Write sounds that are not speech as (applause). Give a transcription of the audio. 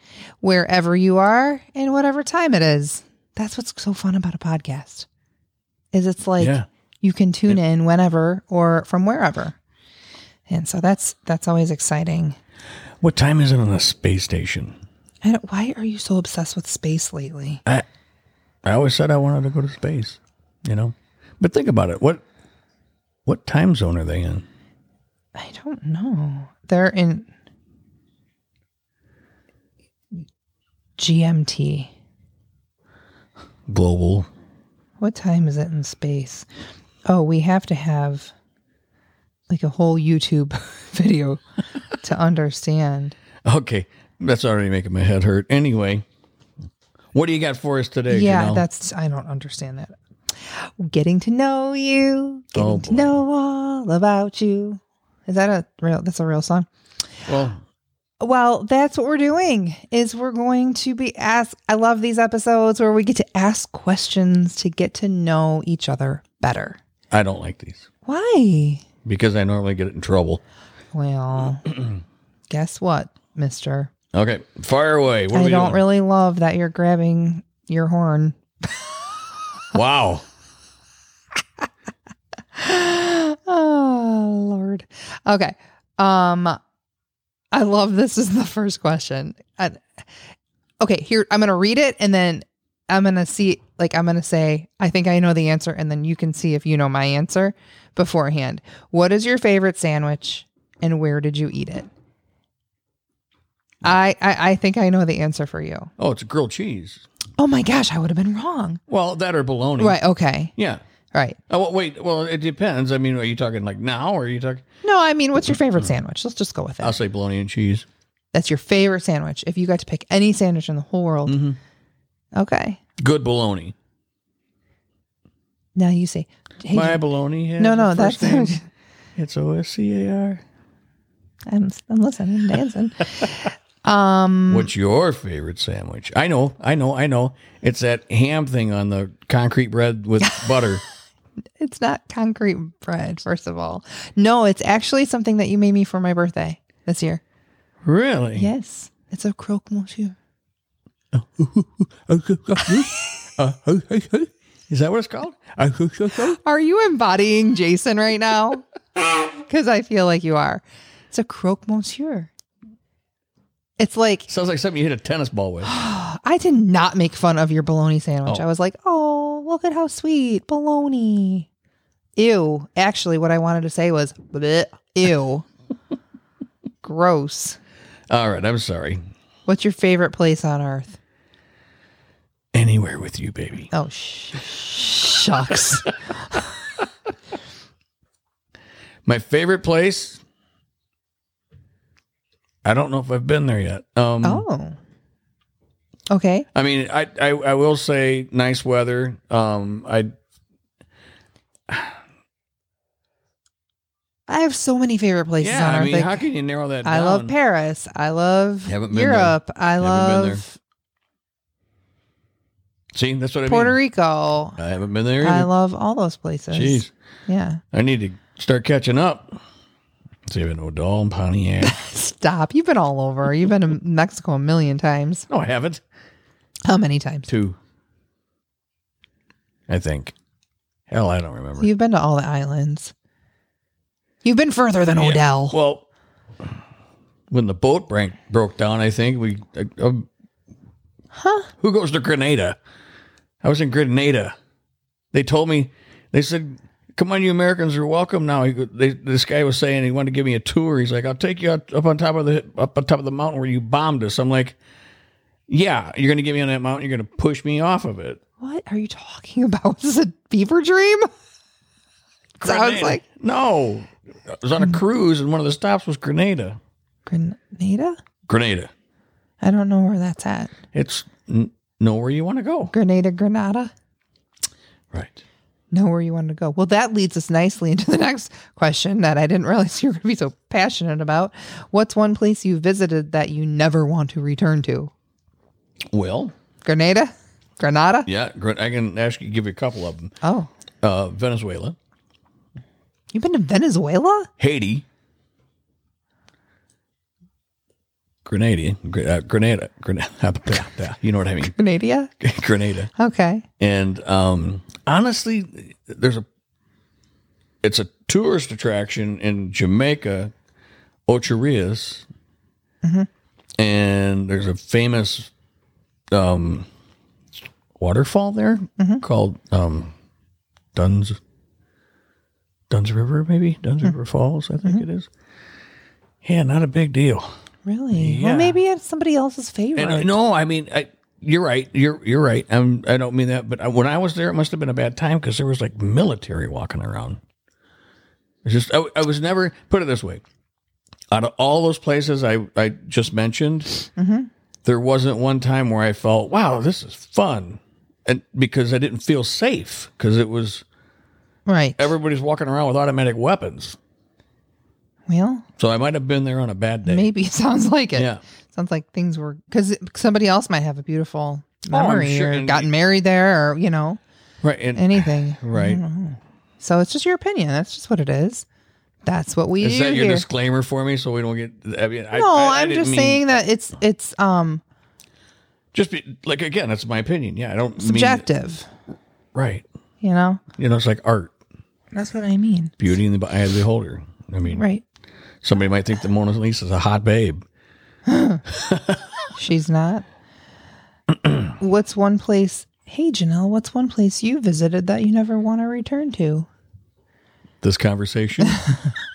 wherever you are and whatever time it is. That's what's so fun about a podcast. Is it's like Yeah. you can tune in whenever or from wherever. And so that's that's always exciting. What time is it on the space station? I don't, why are you so obsessed with space lately? I I always said I wanted to go to space, you know. But think about it. What what time zone are they in? I don't know. They're in GMT. Global. What time is it in space? Oh, we have to have like a whole YouTube (laughs) video to understand. Okay, that's already making my head hurt. Anyway, what do you got for us today? yeah, Janelle? that's I don't understand that. Getting to know you, getting Oh, to boy. know all about you. Is that a real that's a real song? well. Well, that's what we're doing is we're going to be asked. I love these episodes where we get to ask questions to get to know each other better. I don't like these Why? because I normally get in trouble. Well, (clears throat) guess what, mister? Okay, fire away. What are I we don't doing? really love that you're grabbing your horn. Wow. Oh, Lord. Okay. Um I love this is the first question. I, okay, here I'm going to read it and then I'm going to see like I'm going to say I think I know the answer and then you can see if you know my answer beforehand. What is your favorite sandwich and where did you eat it? I I, I think I know the answer for you. Oh, it's grilled cheese. Oh my gosh, I would have been wrong. Well, that or bologna. Right, okay. Yeah. Right. Oh well, wait. Well, it depends. I mean, are you talking like now, or are you talking? No, I mean, what's your favorite sandwich? Let's just go with it. I'll say bologna and cheese. That's your favorite sandwich. If you got to pick any sandwich in the whole world, Mm-hmm. okay. Good bologna. Now you say, hey, My bologna. Has no, a no, first that's name. (laughs) it's O S C A R. I'm, I'm listening, I'm (laughs) dancing. Um, Mm. What's your favorite sandwich? I know, I know, I know. It's that ham thing on the concrete (laughs) bread with butter. it's not concrete bread, first of all. No, it's actually something that you made me for my birthday this year. Really? (laughs) Yes, it's a croque monsieur. Is that what (laughs) it's called? Are you embodying Jason right now? (laughs) Because I feel like you are. It's a croque monsieur. It's like Sounds like something you hit a tennis (gasps) ball with. I did not make fun of your bologna sandwich. Oh. I was like, oh, look at how sweet bologna. Ew. Actually, what I wanted to say was, bleh, (laughs) ew. Gross. All right, I'm sorry. What's your favorite place on earth? Anywhere with you, baby. Oh, sh- (laughs) shucks. My favorite place. I don't know if I've been there yet. Um, oh. Okay. I mean, I, I I will say nice weather. Um, I I have so many favorite places yeah. on earth. I mean, Like, how can you narrow that? I down? love Paris. I love Haven't been there. Europe. I Haven't been love See, that's what I Puerto mean. Rico. I haven't been there. Either. I love all those places. Jeez, Yeah. I need to start catching up. See, I've been to Odell and (laughs) Pontiac. Stop. You've been all over. You've been to (laughs) Mexico a million times. no, I haven't. How many times? Two, I think. Hell, I don't remember. You've been to all the islands. You've been further than Yeah. Odell. Well, when the boat break, broke down, I think we. Uh, um, Huh? Who goes to Grenada? I was in Grenada. They told me. They said, "Come on, you Americans are welcome now." He, go- they, this guy was saying he wanted to give me a tour. He's like, "I'll take you out, up on top of the up on top of the mountain where you bombed us." I'm like, "Yeah, you're going to get me on that mountain. You're going to push me off of it." What are you talking (laughs) about? Is this a fever dream? (laughs) Sounds Grenada. like Mm. no. I was on a cruise, and one of the stops was Grenada. Grenada? Grenada. I don't know where that's at. It's n- nowhere you want to go. Grenada, Granada? Right. Know where you wanted to go. Well, that leads us nicely into the (laughs) next question that I didn't realize you were going to be so passionate about. What's one place you visited that you never want to return to? Well, Grenada? Granada? Yeah, gr- I can actually give you a couple of them. Oh, Uh, Venezuela, you've been to Venezuela? Haiti, Grenada, Gre- uh, Grenada, (laughs) Grenada. you know what I mean, (laughs) Grenada? Grenada. Okay. And um, honestly, there's a it's a tourist attraction in Jamaica, Ocho Rios, and there's a famous um, waterfall there called um, Duns Duns River, maybe Duns River Falls, I think it is. Yeah, not a big deal. Really? Yeah. Well, maybe it's somebody else's favorite. And I- no, I mean, I, you're right. You're you're right. I'm, I don't mean that, but I, when I was there, it must have been a bad time because there was like military walking around. It's just I, I was never put it this way. Out of all those places I I just mentioned, there wasn't one time where I felt wow this is fun, and because I didn't feel safe because it was right. everybody's walking around with automatic weapons. well, So I might have been there on a bad day. maybe it sounds like it. Yeah. Sounds like things were because somebody else might have a beautiful memory Oh, sure, or and- gotten married there or you (sighs) know Right. And, anything. right. So it's just your opinion. That's just what it is. That's what we Is do that your here. disclaimer for me so we don't get? I mean, I, no, I, I am didn't just mean- saying that it's it's um Just be, like again, that's my opinion. Yeah, I don't mean- subjective. right? you know, You know, it's like art, that's what I mean. beauty in the eye of the beholder. I mean, Right? somebody might think the Mona Lisa is a hot babe. She's not. (clears throat) what's one place? Hey Janelle, what's one place you visited that you never want to return to? (laughs) This conversation.